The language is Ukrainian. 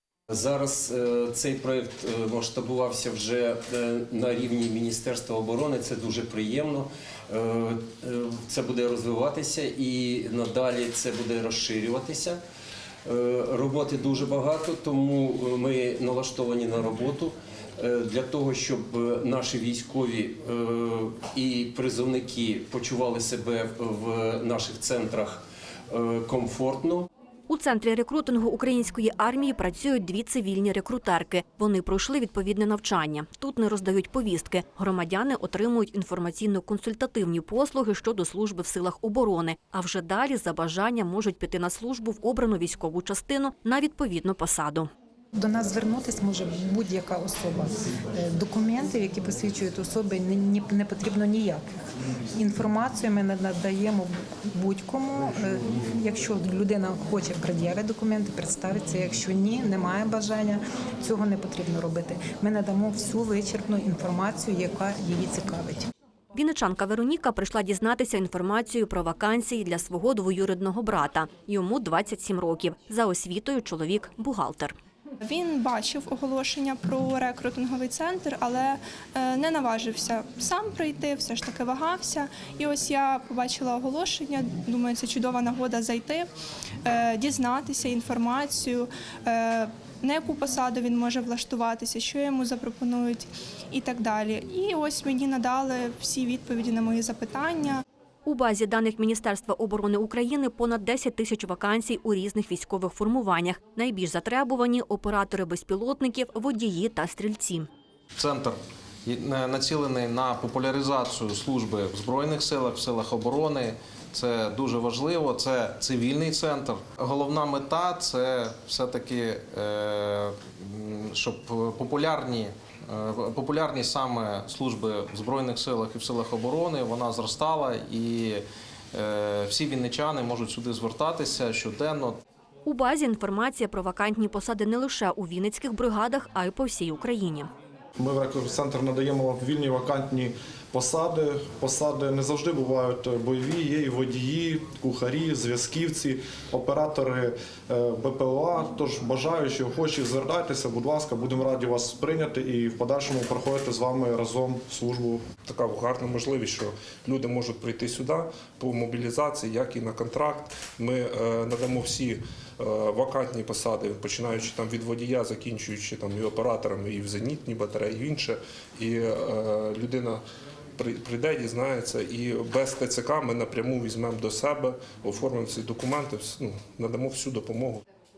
Зараз е, цей проект е, масштабувався вже е, на рівні Міністерства оборони. Це дуже приємно. Це буде розвиватися і надалі це буде розширюватися. Роботи дуже багато, тому ми налаштовані на роботу для того, щоб наші військові і призовники почували себе в наших центрах комфортно. У центрі рекрутингу української армії працюють дві цивільні рекрутерки. Вони пройшли відповідне навчання. Тут не роздають повістки. Громадяни отримують інформаційно-консультативні послуги щодо служби в силах оборони. А вже далі за бажанням можуть піти на службу в обрану військову частину на відповідну посаду. До нас звернутися може будь-яка особа. Е, Документів, які посвідчують особи, не, потрібно ніяких. Інформацію ми надаємо будь-кому. Е, Якщо людина хоче пред'явити документи, представиться. Якщо ні, немає бажання, цього не потрібно робити. Ми надамо всю вичерпну інформацію, яка її цікавить. Вінничанка Вероніка прийшла дізнатися інформацію про вакансії для свого двоюрідного брата. Йому 27 років. За освітою чоловік бухгалтер. Він бачив оголошення про рекрутинговий центр, але е, не наважився сам прийти, все ж таки вагався. І ось я побачила оголошення. Думаю, це чудова нагода зайти, е, дізнатися інформацію, е, на яку посаду він може влаштуватися, що йому запропонують і так далі. І ось мені надали всі відповіді на мої запитання. У базі даних Міністерства оборони України понад 10 тисяч вакансій у різних військових формуваннях. Найбільш затребувані оператори безпілотників, водії та стрільці. Центр і- націлений на популяризацію служби в Збройних силах, в силах оборони. Це дуже важливо. Це цивільний центр. Головна мета це все-таки, е, м, щоб популярні. е, Популярні саме служби в Збройних силах і в силах оборони вона зростала, і е, всі вінничани можуть сюди звертатися щоденно. У базі інформація про вакантні посади не лише у Вінницьких бригадах, а й по всій Україні. Ми в рекрут-центр надаємо вільні вакантні посади. Посади не завжди бувають бойові. Є і водії, кухарі, зв'язківці, оператори е, БПЛА. Тож бажаючи, охочі, звертайтеся, будь ласка, будемо раді вас прийняти і в подальшому проходити з вами разом службу. така гарна можливість, що люди можуть прийти сюди по мобілізації, як і на контракт. Ми е, надамо всі вакантні посади, починаючи там від водія, закінчуючи там і операторами, і в зенітні батареї, і інше. І е, людина при- прийде, дізнається, і без ТЦК ми напряму візьмемо до себе, оформимо ці документи, ну, надамо всю допомогу.